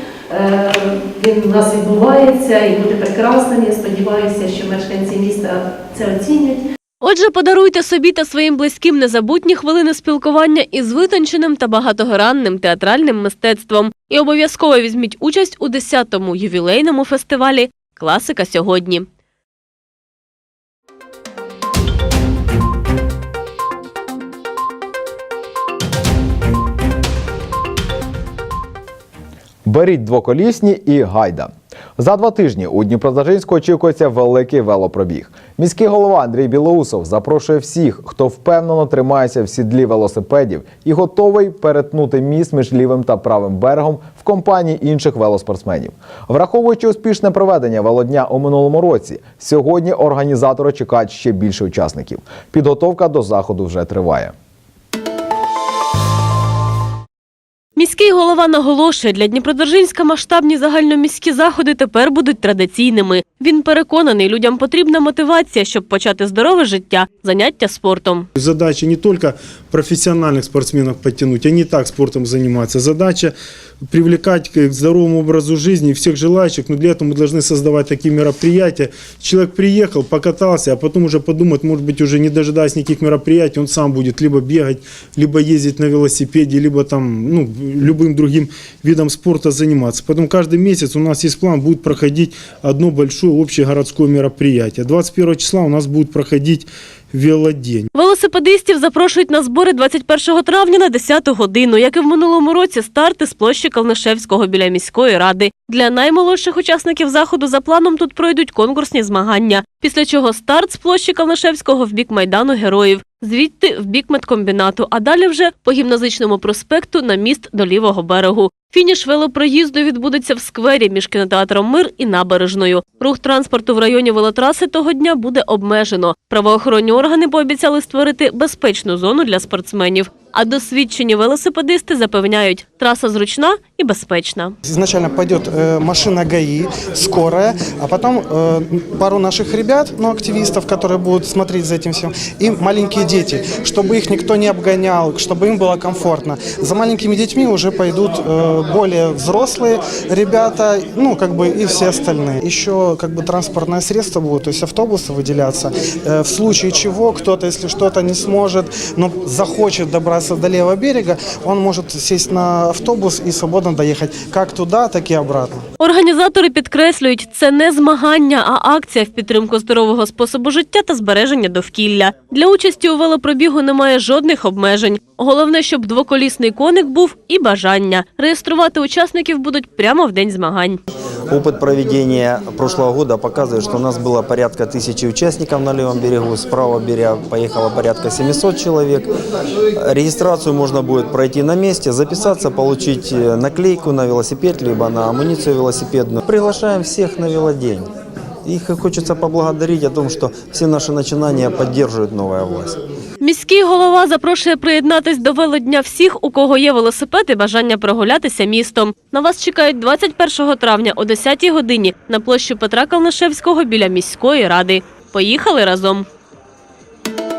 Е, Він у нас відбувається і буде прекрасним. Я сподіваюся, що мешканці міста це оцінять. Отже, подаруйте собі та своїм близьким незабутні хвилини спілкування із витонченим та багатогранним театральним мистецтвом. І обов'язково візьміть участь у 10-му ювілейному фестивалі Класика сьогодні. Беріть двоколісні і гайда. За два тижні у Дніпродзержинську очікується великий велопробіг. Міський голова Андрій Білоусов запрошує всіх, хто впевнено тримається в сідлі велосипедів і готовий перетнути міст між лівим та правим берегом в компанії інших велоспортсменів. Враховуючи успішне проведення велодня у минулому році, сьогодні організатори чекають ще більше учасників. Підготовка до заходу вже триває. Міський голова наголошує, для Дніпродержинська масштабні загальноміські заходи тепер будуть традиційними. Він переконаний, людям потрібна мотивація, щоб почати здорове життя, заняття спортом. Задача не тільки професіональних спортсменів підтягнути, а не так спортом займатися. Задача привлекати к здоровому образу життя всіх желаючих. Ну для цього ми повинні створювати такі мероприятия. Чоловік приїхав, покатався, а потім вже подумати, може бути, вже не дожидаясь ніяких мероприятий, він сам буде либо бігати, либо їздити на велосипеді, либо там ну любым другим видом спорта заниматься. Потом каждый месяц у нас есть план, будет проходить одно большое общегородское мероприятие. 21 числа у нас будет проходить велодень. Велосипедистів запрошують на збори 21 травня на 10 годину, як і в минулому році старти з площі Калнишевського біля міської ради. Для наймолодших учасників заходу за планом тут пройдуть конкурсні змагання. Після чого старт з площі Калнишевського в бік майдану героїв, звідти в бік медкомбінату, а далі вже по гімназичному проспекту на міст до лівого берегу. Фініш велопроїзду відбудеться в сквері між кінотеатром Мир і набережною. Рух транспорту в районі велотраси того дня буде обмежено. Правоохоронні органи пообіцяли створити безпечну зону для спортсменів. А досвідчені велосипедисти запевняють, траса зручна і безпечна. Ізначально піде э, машина ГАІ, скорая, а потім э, пару наших ребят, ну активістів, які будуть смотреть за цим всім, і маленькі діти, щоб їх ніхто не обганяв, щоб їм було комфортно. За маленькими дітьми вже підуть э, более взрослые ребята, ну, как бы и все остальные. Еще как бы транспортное средство будет, то есть автобусы выделяться. Э, в случае чего кто-то, если что-то не сможет, но захочет добраться до левого берега, он может сесть на автобус и свободно доехать как туди, так і обратно. Організатори підкреслюють, це не змагання, а акція в підтримку здорового способу життя та збереження довкілля. Для участі у велопробігу немає жодних обмежень. Головне, щоб двоколісний коник був і бажання. Реєстру Реєструвати учасників будуть прямо в день змагань. Опыт проведения прошлого года показывает, что у нас было порядка тысячи участников на левом берегу, с правого берега поехало порядка 700 человек. Регистрацию можно будет пройти на месте, записаться, получить наклейку на велосипед, либо на амуницию велосипедную. Приглашаем всех на велодень. Их хочется поблагодарить о том, что все наши начинания поддерживает новая власть. Міський голова запрошує приєднатись до велодня всіх, у кого є велосипед і бажання прогулятися містом. На вас чекають 21 травня о 10 годині на площі Петра Калнишевського біля міської ради. Поїхали разом.